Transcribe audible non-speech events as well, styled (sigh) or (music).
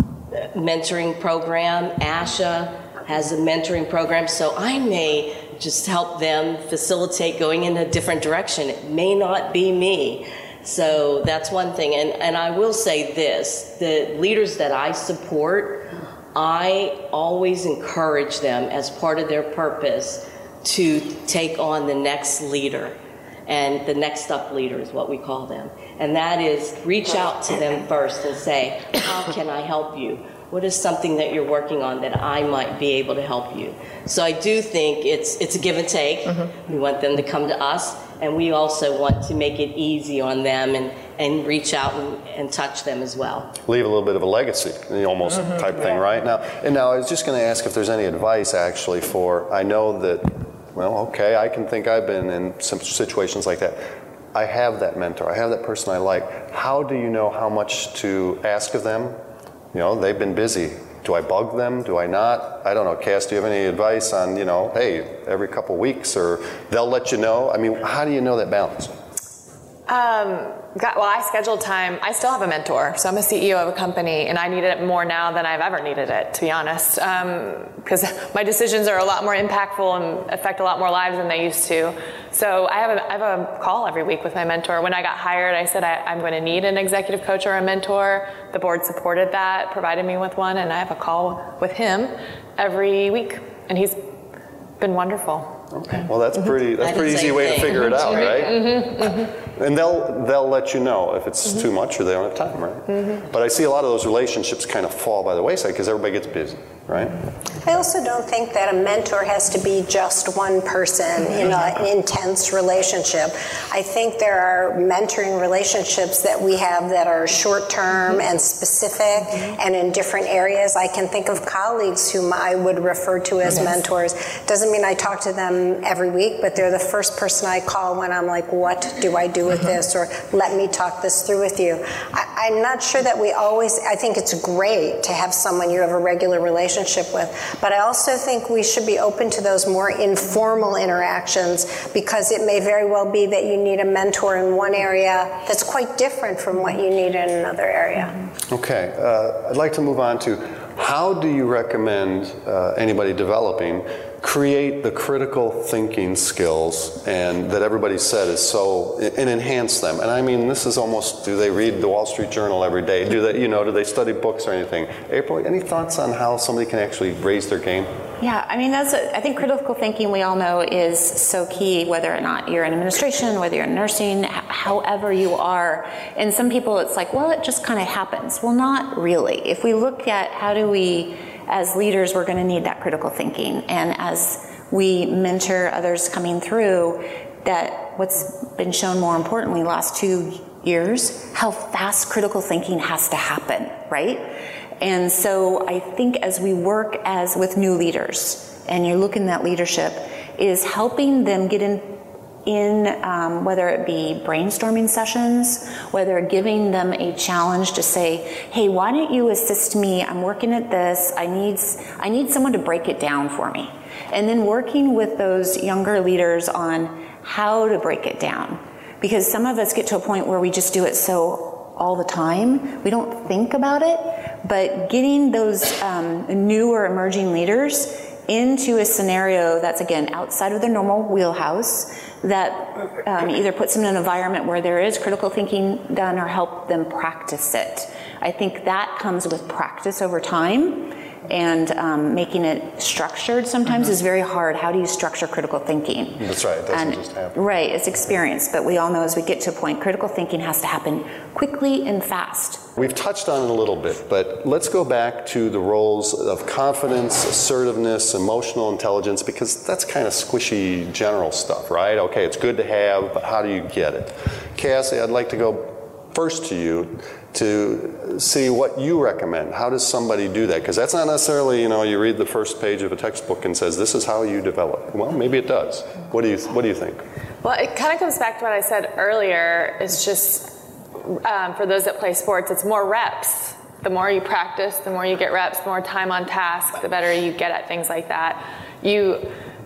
mentoring program. ASHA has a mentoring program, so I may just help them facilitate going in a different direction. It may not be me. So that's one thing. And, and I will say this the leaders that I support, I always encourage them as part of their purpose to take on the next leader and the next up leader is what we call them. And that is reach out to them first and say, How can I help you? What is something that you're working on that I might be able to help you? So I do think it's it's a give and take. Mm-hmm. We want them to come to us, and we also want to make it easy on them and, and reach out and, and touch them as well. leave a little bit of a legacy, almost mm-hmm. type thing, right? Now, and now I was just going to ask if there's any advice actually for. I know that, well, okay, I can think I've been in some situations like that. I have that mentor. I have that person I like. How do you know how much to ask of them? You know, they've been busy. Do I bug them? Do I not? I don't know. Cass, do you have any advice on, you know, hey, every couple weeks or they'll let you know? I mean, how do you know that balance? Um, got, well, I scheduled time. I still have a mentor, so I'm a CEO of a company, and I need it more now than I've ever needed it, to be honest. Um, because (laughs) my decisions are a lot more impactful and affect a lot more lives than they used to. So I have a, I have a call every week with my mentor. When I got hired, I said I, I'm going to need an executive coach or a mentor. The board supported that, provided me with one, and I have a call with him every week, and he's been wonderful. Okay. Well, that's pretty. That's I pretty easy same way to figure it out, right? And they'll they'll let you know if it's mm-hmm. too much or they don't have time, right? Mm-hmm. But I see a lot of those relationships kind of fall by the wayside because everybody gets busy, right? I also don't think that a mentor has to be just one person in an mm-hmm. intense relationship. I think there are mentoring relationships that we have that are short term mm-hmm. and specific mm-hmm. and in different areas. I can think of colleagues whom I would refer to as mentors. Doesn't mean I talk to them every week, but they're the first person I call when I'm like, what do I do with this? Or let me talk this through with you. I, I'm not sure that we always, I think it's great to have someone you have a regular relationship with, but I also think we should be open to those more informal interactions because it may very well be that you need a mentor in one area that's quite different from what you need in another area. Okay. Uh, I'd like to move on to how do you recommend uh, anybody developing create the critical thinking skills and that everybody said is so and enhance them? And i mean this is almost do they read the wall street journal every day? Do they you know do they study books or anything? April any thoughts on how somebody can actually raise their game Yeah, I mean, that's, a, I think critical thinking, we all know, is so key, whether or not you're in administration, whether you're in nursing, however you are. And some people, it's like, well, it just kind of happens. Well, not really. If we look at how do we, as leaders, we're going to need that critical thinking. And as we mentor others coming through, that what's been shown more importantly last two years, how fast critical thinking has to happen, right? And so I think as we work as with new leaders, and you're looking at leadership, is helping them get in in um, whether it be brainstorming sessions, whether giving them a challenge to say, "Hey, why don't you assist me? I'm working at this. I need I need someone to break it down for me," and then working with those younger leaders on how to break it down, because some of us get to a point where we just do it so all the time. We don't think about it, but getting those um, newer emerging leaders into a scenario that's again outside of their normal wheelhouse that um, either puts them in an environment where there is critical thinking done or help them practice it. I think that comes with practice over time and um, making it structured sometimes is very hard. How do you structure critical thinking? That's right, it doesn't And- just happen. Right, it's experience, but we all know as we get to a point, critical thinking has to happen quickly and fast. We've touched on it a little bit, but let's go back to the roles of confidence, assertiveness, emotional intelligence, because that's kind of squishy general stuff, right? Okay, it's good to have, but how do you get it? Cassie, I'd like to go first to you to see what you recommend. How does somebody do that? Because that's not necessarily, you know, you read the first page of a textbook and says, this is how you develop. Well, maybe it does. What do you, what do you think? Well, it kind of comes back to what I said earlier. It's just um, for those that play sports, it's more reps. The more you practice, the more you get reps, the more time on task, the better you get at things like that. You,